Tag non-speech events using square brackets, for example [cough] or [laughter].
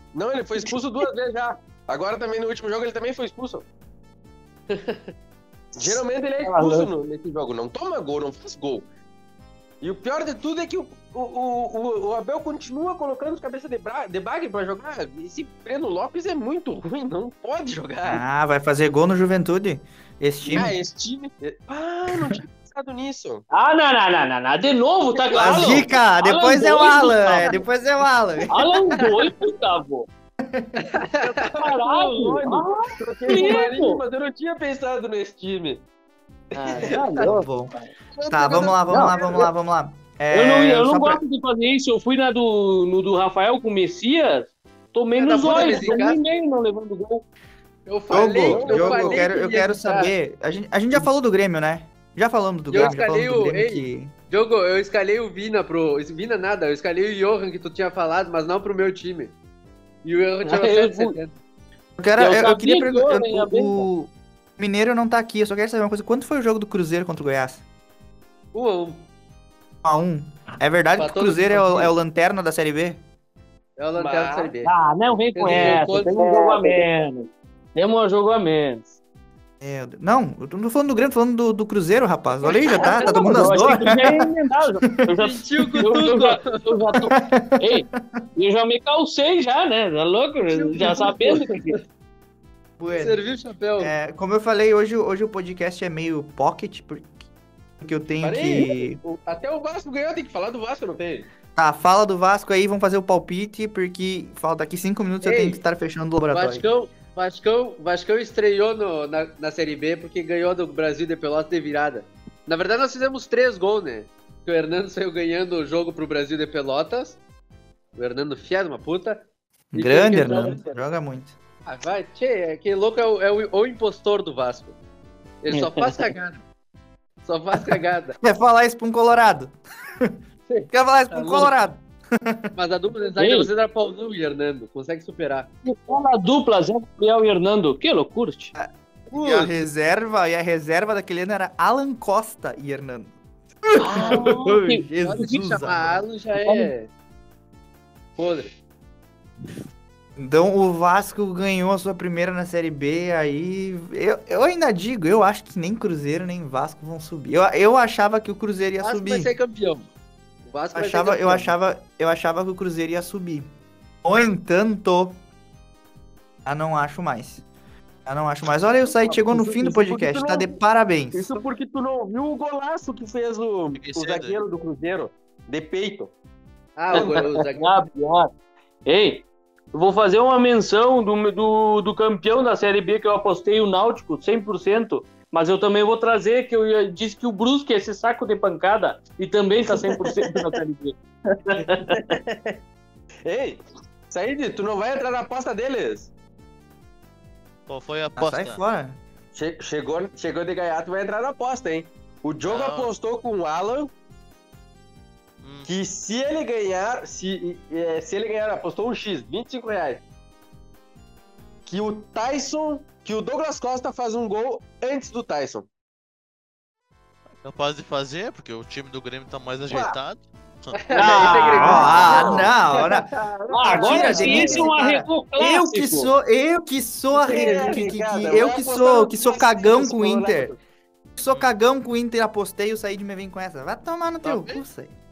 Não, ele foi expulso duas vezes já. Agora também no último jogo ele também foi expulso. Geralmente ele é expulso Malandro. no, nesse jogo, não toma gol, não faz gol. E o pior de tudo é que o, o, o, o- o Abel continua colocando os cabeça de, bra- de bag pra jogar. Esse Breno Lopes é muito ruim, não pode jogar. Ah, vai fazer gol no Juventude. Esse time. Ah, esse time. Ah, não tinha pensado nisso. Ah, não, não, não, não, não. De novo, tá A claro. zica! Depois é o dois, Alan, Gustavo. é, depois é o Alan. Alan dois, Gustavo. Caralho. Troquei Ah, o Marinho, mesmo. mas eu não tinha pensado nesse time. Ah, Tá não. bom. Tá, vamos lá, vamos Não, lá, vamos lá, vamos lá. É, eu não, eu não só pra- gosto de fazer isso. Eu fui na do, no do Rafael com o Messias, tomei É da nos puta olhos, Messias. tomei meio não levando gol. Eu falei, Jogo, eu jogo, falei eu quero, que eu ia quero ficar. saber. A gente, a gente já falou do Grêmio, né? Já falamos do Eu Grêmio, já escalei falamos do o- Grêmio ei. que. Jogo, eu escalei o Vina pro. Vina nada, eu escalei o Johan que tu tinha falado, mas não pro meu time. E o Johan Ah, eu tinha vou- 7,70. Eu, quero, Eu eu, eu sabia queria que perguntar. ontem ia bem, O o Mineiro não tá aqui, eu só quero saber uma coisa. Quanto foi o jogo do Cruzeiro contra o Goiás? 1 a 1. 1x1. É verdade que o Empatou Cruzeiro é o, no- é o lanterna da Série B? É o lanterna Bah. do Série B. Ah, não vem com Eu essa. conto- Tem um jogo a menos. Temos um jogo a menos. Meu Deus. Não, eu tô- não tô falando do Grêmio, tô falando do, do Cruzeiro, rapaz. Olha aí, já tá, tá tomando [laughs] Eu as achei dores. que tu já ia emendar, Eu já, eu, eu já, eu já tô. Ei, eu já me calcei já, né? Tá louco? Já sabendo que. Bueno. Serviu o chapéu. É, como eu falei, hoje, hoje o podcast é meio pocket, porque, porque eu tenho que. Parei. O- Até o Vasco ganhou, tem que falar do Vasco, não tem? Tá, fala do Vasco aí, vamos fazer o palpite, porque falta aqui cinco minutos eu Ei, tenho que estar fechando o laboratório. Vascão, Vascão, Vascão estreou no- na, na Série B porque ganhou do Brasil de Pelotas de virada. Na verdade, nós fizemos três gols, né? Que o Hernando saiu ganhando o jogo pro Brasil de Pelotas. O Hernando fiado, uma puta. E Grande, quem que Hernando. joga? Joga muito. Ah, vai, tchê, aquele louco é o, é o- o impostor do Vasco. Ele só faz cagada. Só faz cagada. Quer falar isso pra um [laughs] Colorado? Quer falar isso pra um Tá Colorado? Mas a dupla de zaga Ei. você dá pauzão e Hernando. Consegue superar. Fala dupla, Zé Gabriel e Hernando. Que loucura, tio. Ah, E a reserva, e a reserva daquele ano era Alan Costa e Hernando. Ah, que- Olha que Jesus. chamar Alan já é. Podre. Então o Vasco ganhou a sua primeira na Série B, aí eu, eu ainda digo, eu acho que nem Cruzeiro nem Vasco vão subir. Eu, eu achava que o Cruzeiro ia O Vasco subir. vai ser campeão. O Vasco vai ser achava, eu campeão. achava, eu achava que o Cruzeiro ia subir. No entanto, ah, não acho mais. Ah, não acho mais. Olha, eu saí, chegou no fim do podcast, tá de parabéns. Isso porque tu não viu o golaço que fez o, Fiquei o cedo. zagueiro do Cruzeiro. De peito. Ah, o, o zagueiro. Ah, pior. Ei, eu vou fazer uma menção do, do, do campeão da Série B que eu apostei, o Náutico, 100%. Mas eu também vou trazer que eu ia- disse que o Brusque é esse saco de pancada e também tá 100% na Série B. [laughs] Ei, Said, tu não vai entrar na pasta deles. Qual foi a Ah, aposta? sai fora. Che- chegou, chegou de gaiato, vai entrar na aposta, hein? O Diogo Não. apostou com o Alan Hum, que se ele ganhar, se, eh, se ele ganhar, apostou um X, 25 reais. Que o Tyson, que o Douglas Costa faz um gol antes do Tyson. capaz de fazer, porque o time do Grêmio tá mais ajeitado. Ah, [laughs] não, não. Ah, agora Tira, sim, Denise, isso é um cara. arreglo clássico. Eu que sou, eu que sou, a re- É, que- que- que- Ricardo, eu vai que apostar sou, no que sou Tyson cagão desse com o Colorado. Inter. Sou cagão com o Inter, apostei, o Said me vem com essa. Vai tomar no teu Tá cu, Said.